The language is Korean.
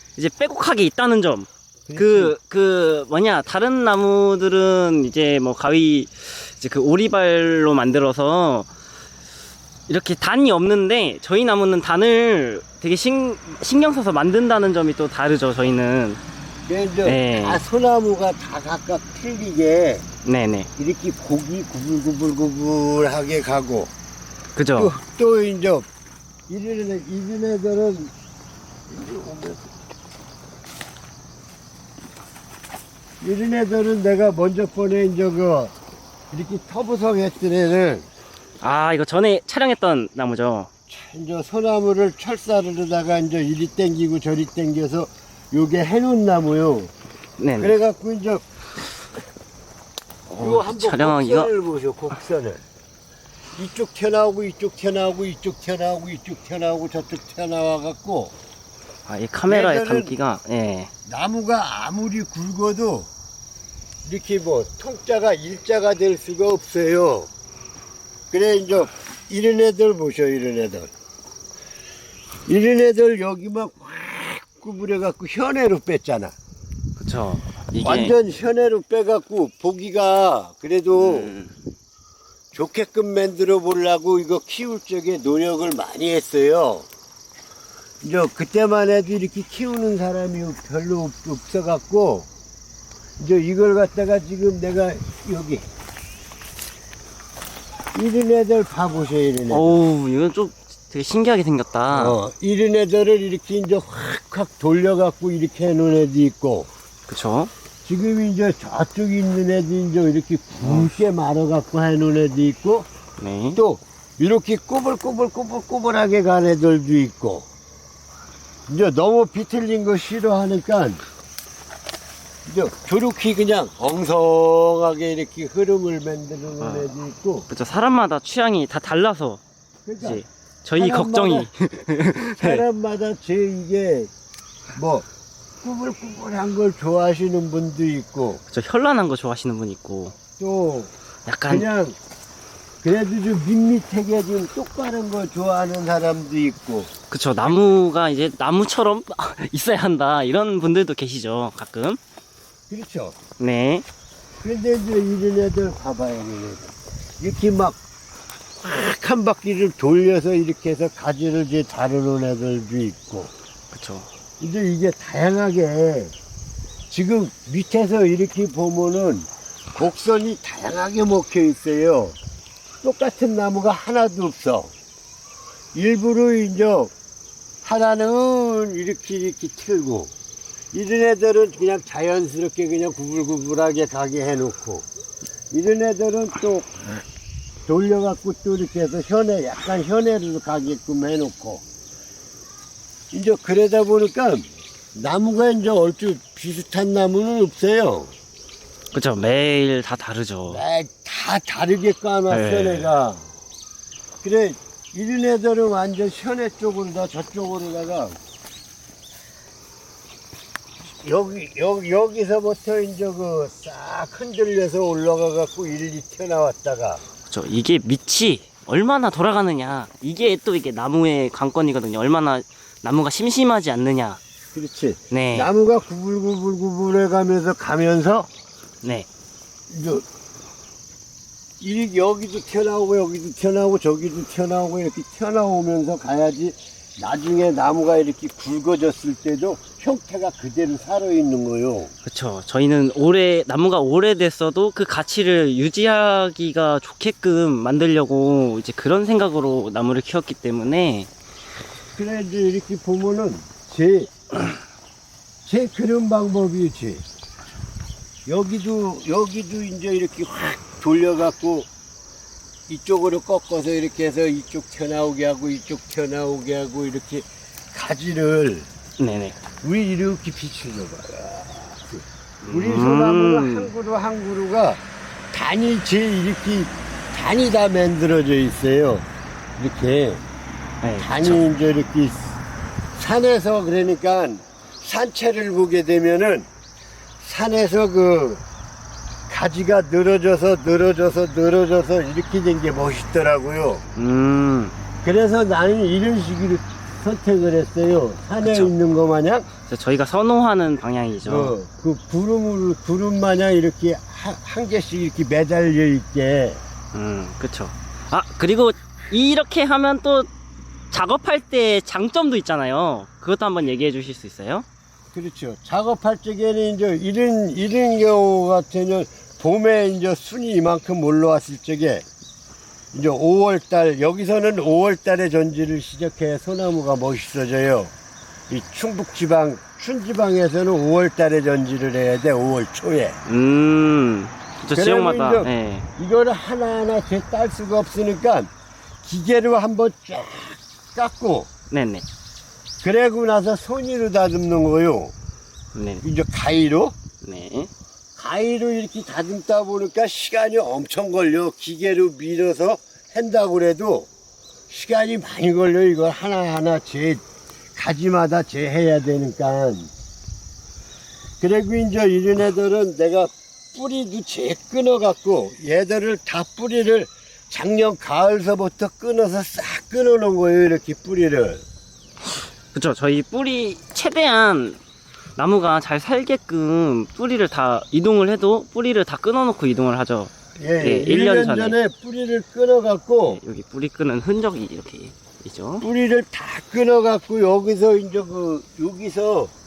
이제 빼곡하게 있다는 점. 그, 그, 뭐냐, 다른 나무들은 이제 뭐 가위, 이제 그 오리발로 만들어서 이렇게 단이 없는데 저희 나무는 단을 되게 신, 신경 써서 만든다는 점이 또 다르죠, 저희는. 그게 이제 네. 다 소나무가 다 각각 틀리게 네네. 이렇게 곡이 구불구불구불하게 가고 그죠. 또, 또 이제 이런 애- 이런 애들은 이런 애들은 내가 먼저 번에 이제 그 이렇게 터부성 했던 애를 아, 이거 전에 촬영했던 나무죠. 이제 소나무를 철사르다가 이제 이리 땡기고 저리 땡겨서 요게 해놓은 나무요. 네 네. 그래갖고 이제 요 어, 한번 촬영하기가. 곡선을 보셔 곡선을 이쪽 튀어나오고 이쪽 튀어나오고 이쪽 튀어나오고 이쪽 튀어나오고 저쪽 튀어나와 갖고 아, 이 카메라에 얘들은- 담기가, 예. 나무가 아무리 굵어도 이렇게 뭐 통자가 일자가 될 수가 없어요. 그래 이제 이런 애들 보셔 이런 애들. 이런 애들 여기만 확 구부려 갖고 현해로 뺐잖아. 그쵸. 이게. 완전 현해로 빼갖고 보기가 그래도 음, 좋게끔 만들어 보려고 이거 키울 적에 노력을 많이 했어요. 이제 그때만 해도 이렇게 키우는 사람이 별로 없- 없어갖고 이제 이걸 갖다가 지금 내가 여기 이런 애들 봐보세요 이런 애들. 어우, 이건 좀 되게 신기하게 생겼다. 어, 이런 애들을 이렇게 이제 확확 돌려갖고 이렇게 해놓은 애도 있고 그쵸. 지금 이제 저쪽에 있는 애도 이제 이렇게 굵게 말아갖고 해놓은 애도 있고 네. 또 이렇게 꼬불꼬불꼬불꼬불하게 간 애들도 있고 이제 너무 비틀린 거 싫어하니까 이제 저렇게 그냥 엉성하게 이렇게 흐름을 만드는 아. 애도 있고 그쵸. 사람마다 취향이 다 달라서. 그러니까 이제 저희 사람마다- 걱정이. 사람마다 제 이게 뭐 꾸불꾸불한 걸 좋아하시는 분도 있고 그쵸. 현란한 거 좋아하시는 분 있고. 또 약간. 그냥 그래도 좀 밋밋하게 좀 똑바른 거 좋아하는 사람도 있고 그쵸. 나무가 이제 나무처럼 있어야 한다. 이런 분들도 계시죠. 가끔. 그렇죠. 네. 근데 이제 이런 애들 봐봐요. 이렇게 막, 확한 바퀴를 돌려서 이렇게 해서 가지를 이제 다루는 애들도 있고. 그쵸. 근데 이게 다양하게, 지금 밑에서 이렇게 보면은 곡선이 다양하게 먹혀 있어요. 똑같은 나무가 하나도 없어. 일부러 이제 하나는 이렇게 이렇게 틀고, 이런 애들은 그냥 자연스럽게 그냥 구불구불하게 가게 해놓고 이런 애들은 또 돌려갖고 또 이렇게 해서 현에 약간 현해로 가게끔 해놓고 이제 그러다 보니까 나무가 이제 얼추 비슷한 나무는 없어요. 그쵸 매일 다 다르죠. 네, 다 다르게 까놨어 네. 내가. 그래 이런 애들은 완전 현해 쪽으로 다 저쪽으로다가 여기 여기 여기서부터 이제 그 싹 흔들려서 올라가 갖고 일리 튀어나왔다가 그쵸 이게 밑이 얼마나 돌아가느냐 이게 또 이게 나무의 관건이거든요. 얼마나 나무가 심심하지 않느냐. 그렇지 네, 나무가 구불구불구불해 가면서 가면서 네, 이제 이 여기도 튀어나오고 여기도 튀어나오고 저기도 튀어나오고 이렇게 튀어나오면서 가야지 나중에 나무가 이렇게 굵어졌을 때도 형태가 그대로 살아있는 거요. 그쵸. 저희는 오래 나무가 오래됐어도 그 가치를 유지하기가 좋게끔 만들려고 이제 그런 생각으로 나무를 키웠기 때문에 그래 이제 이렇게 보면은 제, 제 그런 방법이지. 여기도 여기도 이제 이렇게 확 돌려갖고 이쪽으로 꺾어서 이렇게 해서 이쪽 튀어나오게 하고 이쪽 튀어나오게 하고 이렇게 가지를 네네. 우리 이렇게 비춰줘봐요. 우리 음. 소나무 한 그루 한 그루가 단이 제 이렇게 단이 다 만들어져 있어요. 이렇게 네, 단이 그쵸. 이제 이렇게 산에서 그러니까 산채를 보게 되면은 산에서 그 가지가 늘어져서 늘어져서 늘어져서 이렇게 된 게 멋있더라고요. 음, 그래서 나는 이런 식으로 선택을 했어요. 산에 그쵸. 있는 거 마냥 저희가 선호하는 방향이죠. 어, 그 구름을 구름 마냥 이렇게 한, 한 개씩 이렇게 매달려 있게 음, 그쵸. 아, 그리고 이렇게 하면 또 작업할 때 장점도 있잖아요. 그것도 한번 얘기해 주실 수 있어요? 그렇죠. 작업할 적에는 이제 이런 이런 경우 같으면 봄에 이제 순이 이만큼 올라왔을 적에 이제 5월달 여기서는 5월달에 전지를 시작해 소나무가 멋있어져요. 이 충북 지방 춘지방에서는 5월달에 전지를 해야 돼. 5월 초에. 음. 그러면 지역마다. 네. 이거를 하나하나 제 딸 수가 없으니까 기계로 한번 쫙 깎고 네네. 그래고 나서 손으로 다듬는 거요. 네. 이제 가위로 네. 가위로 이렇게 다듬다 보니까 시간이 엄청 걸려. 기계로 밀어서 한다고 그래도 시간이 많이 걸려. 이걸 하나하나 제, 가지마다 재해야 되니까. 그리고 이제 이런 애들은 내가 뿌리도 재 끊어갖고 얘들을 다 뿌리를 작년 가을서부터 끊어서 싹 끊어놓은 거예요. 이렇게 뿌리를. 그쵸. 저희 뿌리, 최대한 나무가 잘 살게끔 뿌리를 다 이동을 해도 뿌리를 다 끊어놓고 이동을 하죠. 예, 예, 일 1년 1년 전에. 전에 뿌리를 끊어갖고 네, 여기 뿌리 끄는 흔적이 이렇게 있죠. 뿌리를 다 끊어갖고 여기서 이제 그 여기서